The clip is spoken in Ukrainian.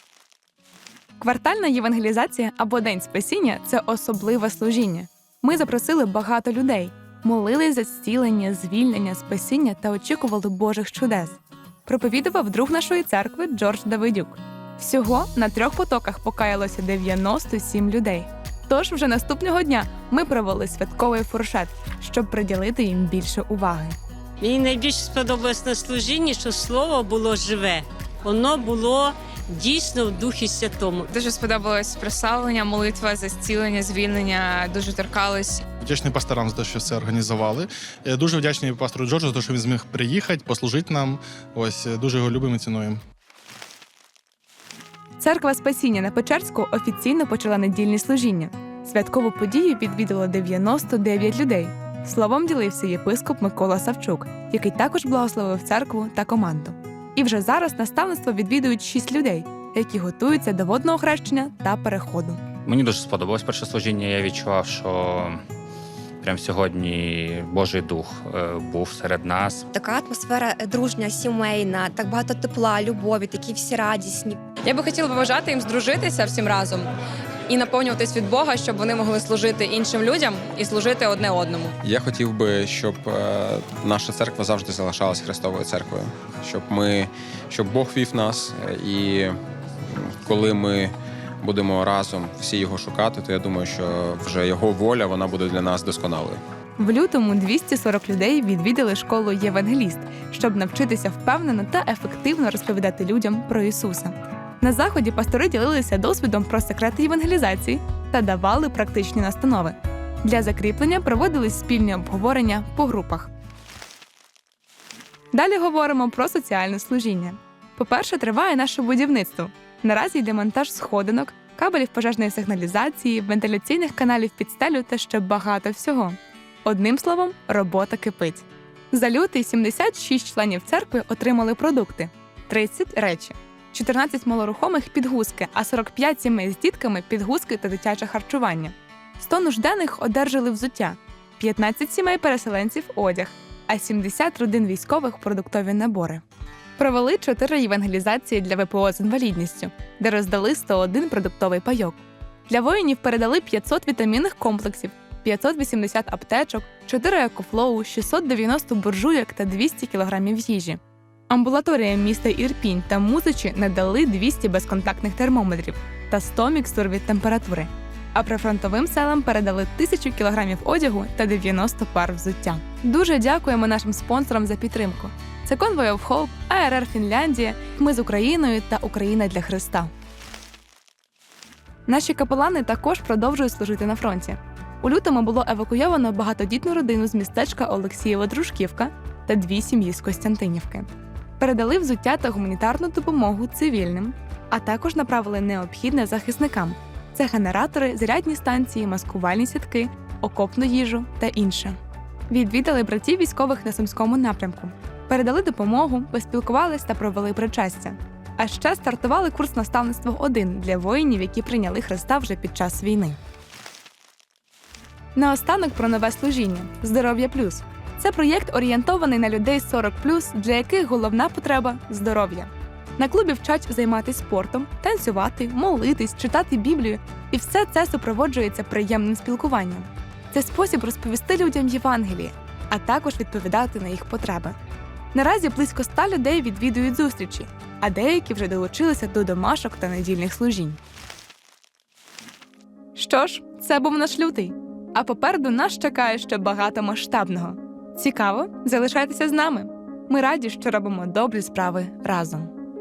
Квартальна євангелізація або День спасіння це особливе служіння. Ми запросили багато людей, молились за зцілення, звільнення, спасіння та очікували Божих чудес. Проповідував друг нашої церкви Джордж Давидюк. Всього на трьох потоках покаялося 97 людей. Тож вже наступного дня ми провели святковий фуршет, щоб приділити їм більше уваги. Мені найбільше сподобалось на служінні, що слово було живе. Воно було дійсно в Духі Святому. Дуже сподобалось прославлення, молитва за зцілення, звільнення. Дуже торкались. Вдячний пасторам за те, що це організували. Е, Дуже вдячний пастору Джорджу за те, що він зміг приїхати, послужити нам. Ось е, дуже його любимо і цінуємо. Церква Спасіння на Печерську офіційно почала недільні служіння. Святкову подію відвідало 99 людей. Словом ділився єпископ Микола Савчук, який також благословив церкву та команду. І вже зараз наставництво відвідують 6 людей, які готуються до водного хрещення та переходу. Мені дуже сподобалось перше служіння. Я відчував, що прям сьогодні Божий дух е, був серед нас. Така атмосфера е, дружня, сімейна, так багато тепла, любові, такі всі радісні. Я би хотіла побажати їм здружитися всім разом і наповнюватись від Бога, щоб вони могли служити іншим людям і служити одне одному. Я хотів би, щоб е, наша церква завжди залишалась Христовою церквою, щоб ми, щоб Бог вів нас, е, і коли ми будемо разом всі його шукати, то я думаю, що вже його воля вона буде для нас досконалою. В лютому 240 людей відвідали школу Євангеліст, щоб навчитися впевнено та ефективно розповідати людям про Ісуса. На заході пастори ділилися досвідом про секрети євангелізації та давали практичні настанови. Для закріплення проводились спільні обговорення по групах. Далі говоримо про соціальне служіння. По-перше, триває наше будівництво. Наразі йде монтаж сходинок, кабелів пожежної сигналізації, вентиляційних каналів під стелю та ще багато всього. Одним словом, робота кипить. За лютий 76 членів церкви отримали продукти, 30 речі, 14 малорухомих підгузки, а 45 сімей з дітками підгузки та дитяче харчування. 100 нужденних одержали взуття, 15 сімей переселенців одяг, а 70 родин військових продуктові набори. Провели 4 євангелізації для ВПО з інвалідністю, де роздали 101 продуктовий пайок. Для воїнів передали 500 вітамінних комплексів, 580 аптечок, 4 екофлоу, 690 буржуйок та 200 кілограмів їжі. Амбулаторія міста Ірпінь та Музичі надали 200 безконтактних термометрів та 100 мікстур від температури. А прифронтовим селам передали 1000 кілограмів одягу та 90 пар взуття. Дуже дякуємо нашим спонсорам за підтримку. Це Convoy of Hope, АРР Фінляндія, Ми з Україною та Україна для Христа. Наші капелани також продовжують служити на фронті. У лютому було евакуйовано багатодітну родину з містечка Олексієва Дружківка та дві сім'ї з Костянтинівки. Передали взуття та гуманітарну допомогу цивільним, а також направили необхідне захисникам: це генератори, зарядні станції, маскувальні сітки, окопну їжу та інше. Відвідали братів військових на сумському напрямку, передали допомогу, поспілкувались та провели причастя. А ще стартували курс наставництво 1 для воїнів, які прийняли Христа вже під час війни. Наостанок про нове служіння Здоров'я Плюс. Це проєкт орієнтований на людей 40 для яких головна потреба здоров'я. На клубі вчать займатися спортом, танцювати, молитись, читати Біблію, і все це супроводжується приємним спілкуванням. Це спосіб розповісти людям Євангеліє, а також відповідати на їх потреби. Наразі близько ста людей відвідують зустрічі, а деякі вже долучилися до домашок та недільних служінь. Що ж, це був наш лютий. А попереду нас чекає ще багато масштабного. Цікаво, залишайтеся з нами. Ми раді, що робимо добрі справи разом.